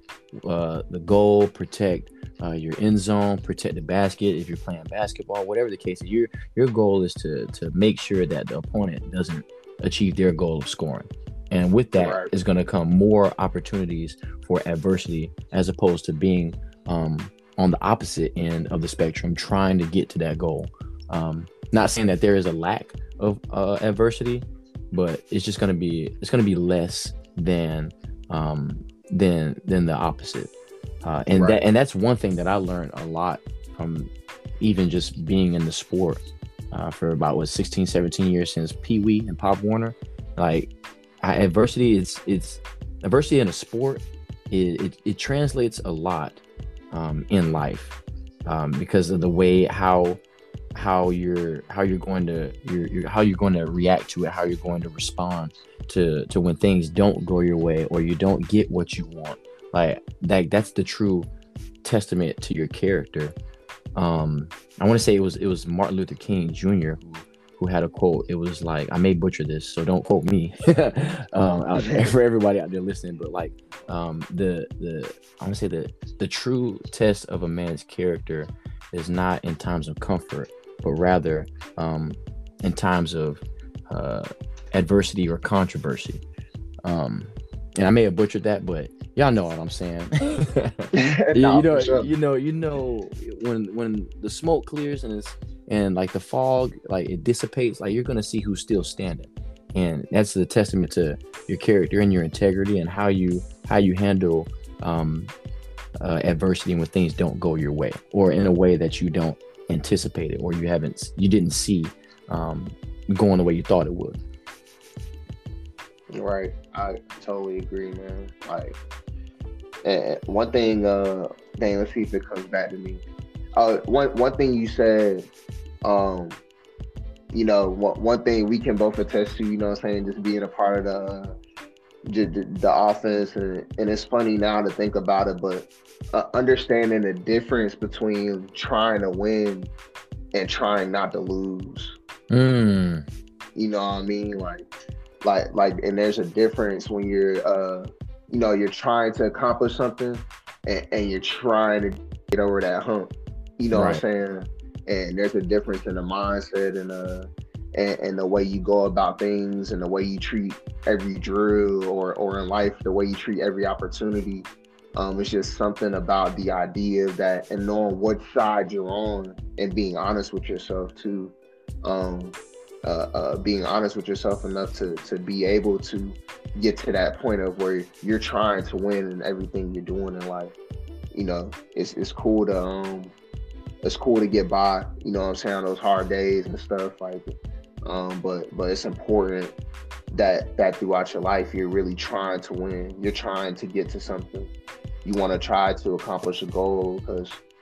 uh, the goal, protect uh, your end zone, protect the basket. If you're playing basketball, whatever the case is, your your goal is to to make sure that the opponent doesn't achieve their goal of scoring. And with that right. is going to come more opportunities for adversity as opposed to being um, on the opposite end of the spectrum, trying to get to that goal. Um, not saying that there is a lack of uh, adversity, but it's just going to be it's going to be less than um, than than the opposite. Uh, and right. that and that's one thing that I learned a lot from even just being in the sport uh, for about what 16 17 years since pee wee and pop warner like I, adversity is it's adversity in a sport it, it, it translates a lot um, in life um, because of the way how how you're how you're going to you're, you're, how you're going to react to it how you're going to respond to to when things don't go your way or you don't get what you want. Like that that's the true testament to your character. Um i want to say it was it was martin luther king jr who who had a quote. It was like i may butcher this so don't quote me. Um out there, for everybody out there listening but like um the the i want to say the the true test of a man's character is not in times of comfort but rather um in times of uh adversity or controversy um and i may have butchered that but y'all know what I'm saying. no, you know, sure. you know, you know, when when the smoke clears and it's and like the fog, like it dissipates, like you're gonna see who's still standing, and that's the testament to your character and your integrity and how you how you handle um, uh, adversity when things don't go your way or in a way that you don't anticipate it or you haven't you didn't see um, going the way you thought it would. Right. I totally agree, man. Like, and one thing, uh, dang, let's see if it comes back to me. Uh, one one thing you said, um, you know, one, one thing we can both attest to, you know, what I'm saying, just being a part of the the, the offense, and, and it's funny now to think about it, but uh, understanding the difference between trying to win and trying not to lose. Mm. You know what I mean? Like like like and there's a difference when you're uh you know you're trying to accomplish something and, and you're trying to get over that hump you know right. what i'm saying and there's a difference in the mindset and uh and, and, the way you go about things and the way you treat every drill or or in life the way you treat every opportunity um it's just something about the idea that and knowing what side you're on and being honest with yourself too um uh, uh, being honest with yourself enough to to be able to get to that point of where you're trying to win in everything you're doing in life. You know, it's it's cool to um, it's cool to get by. You know, I'm saying those hard days and stuff like. Um, but but it's important that that throughout your life you're really trying to win. You're trying to get to something. You want to try to accomplish a goal because